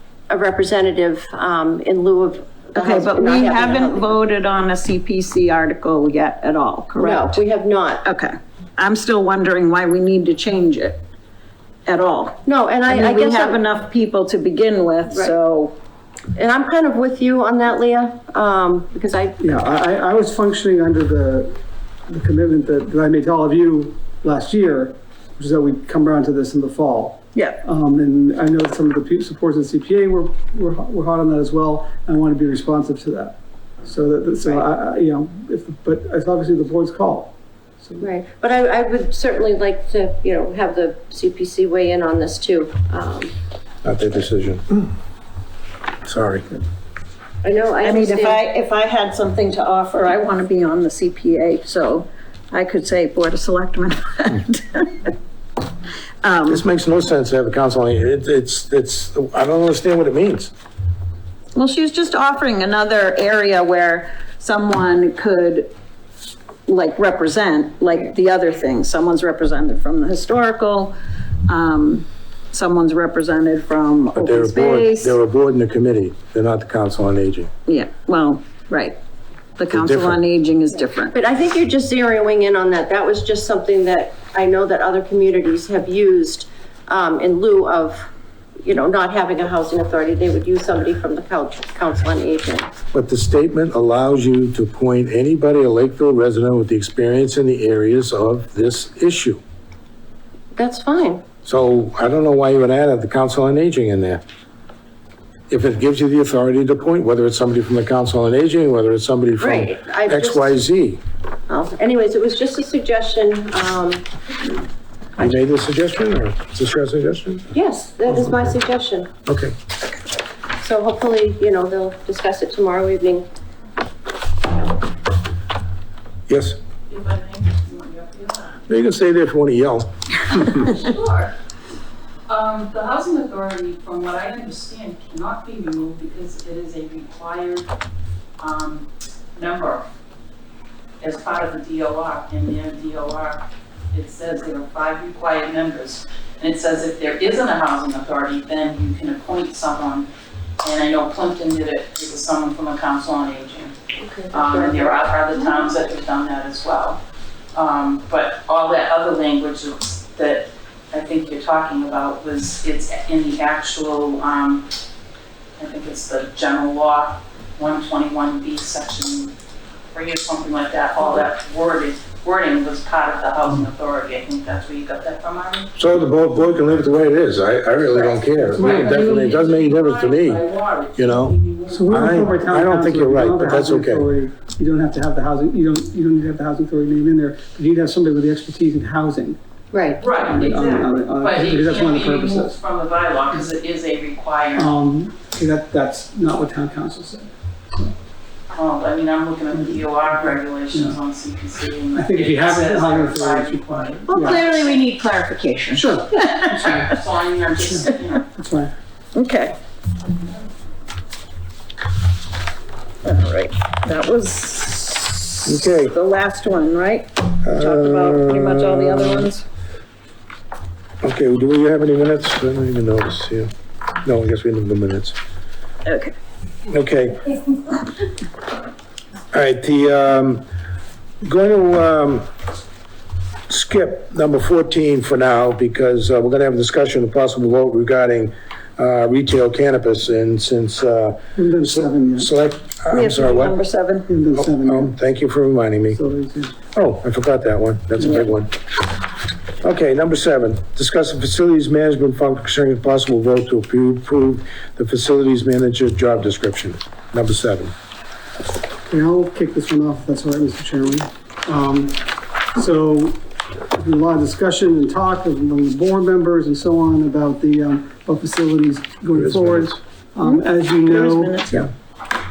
a representative, um, in lieu of. the Okay, House- but we not having a haven't healthy- voted on a CPC article yet at all, No, correct? we have not. Okay, I'm still wondering why we need to change it at all. No, and I, I mean, we guess, have I'm- enough people to begin with, so, and I'm kind of with you on that, Leah, um, because I, Yeah, I, I I was functioning under the, the commitment that, that I made to all of you last year, which is that we'd come around to this in the fall. yeah, Um, and I know that some of the pe- supports at CPA were, were, hot- were hot on that as well, and I want to be responsive to that. So that- that, so I, I, you know, if, but it's obviously the board's call. right, but I, I would certainly like to, you know, have the CPC weigh in on this too. Um, Not their decision. Hmm. Sorry. I know, I I mean, if I, understand. if I had something to offer, I want to be on the CPA, so I could say Board of Selectmen. This makes no sense to have a council on aging. It- It's, it's, I don't understand what it means. Well, she's just offering another area where someone could like represent, like the other thing, someone's represented from the historical, um, someone's represented from They're open a board, space. they're a board and a committee. They're not the council on aging. Yeah, well, right. The Council on different. Aging is different. But I think you're just zeroing in on that. That was just something that I know that other communities have used um, in lieu of, you know, not having a housing authority, they would use somebody from the couch, council on aging. But the statement allows you to appoint anybody a Lakeville resident with the experience in the areas of this issue. That's fine. So I don't know why you would add the council on aging in there. If it gives you the authority to appoint, whether it's somebody from the council on aging, whether it's somebody from Right, I've just- X, Y, Z. Oh, Anyways, it was just a suggestion. Um, You made the suggestion or is this your suggestion? Yes, that is my suggestion. Okay. So hopefully, you know, they'll discuss it tomorrow evening. Yes. You can stay there if you want to yell. Sure. Um, the housing authority, from what I understand, cannot be removed because it is a required, um, member as part of the DOR, in their DOR, it says there are five required members. And it says if there isn't a housing authority, then you can appoint someone. And I know Plimpton did it, it was someone from a council on aging. Um, and there are other towns that have done that as well. Um, but all that other language that I think you're talking about was, it's in the actual, um, I think it's the general law, one twenty-one B, section three or something like that, all that wording, wording was part of the housing authority, I think that's where you got that from, Marty? So the board, board can leave it the way it is. I, I really don't care. It Right. Definitely, it doesn't make a difference to me. you know? So we're I- over town I don't think council, you're we right, don't have but a that's housing okay. authority. You don't have to have the housing, you don't, you don't need to have the housing authority name in there, but you'd have somebody with the expertise in housing. Right. on- Right, on- exactly, on- but because it that's one of can't the be removed purposes. from the bylaw, because it is a required, Um, that, that's not what town council said. oh, I mean, I'm looking at the DOR regulations on CPC and. Hmm. I think if you it have it, says housing required. authority is required. Well, Yeah. clearly we need clarification. Sure, So I mean, I'm just, you know. that's fine. Okay. All right, that was Okay. the last one, right? We Talked about pretty much all the Um, other ones. Okay, do we have any minutes? I don't even notice here. No, I guess we didn't have the minutes. Okay. Okay. All right, the, um, going to, um, skip number 14 for now because uh, we're going to have a discussion of possible vote regarding, uh, retail cannabis and since, uh, We've done seven yet. select, We I'm have sorry, Number what? seven. We've done seven Oh, yet. thank you for reminding me. So it's, uh, Oh, I forgot that one. That's a big one. Okay, number seven, discuss the facilities management function and possible vote to approve- approve the facilities manager job description. Number seven. Okay, I'll kick this one off, if that's all right, Mr. Chairman. Um, So, there's been a lot of discussion and talk among the board members and so on about the, um, about facilities going is forward. minutes. Um, As you There's know. minutes. Yeah.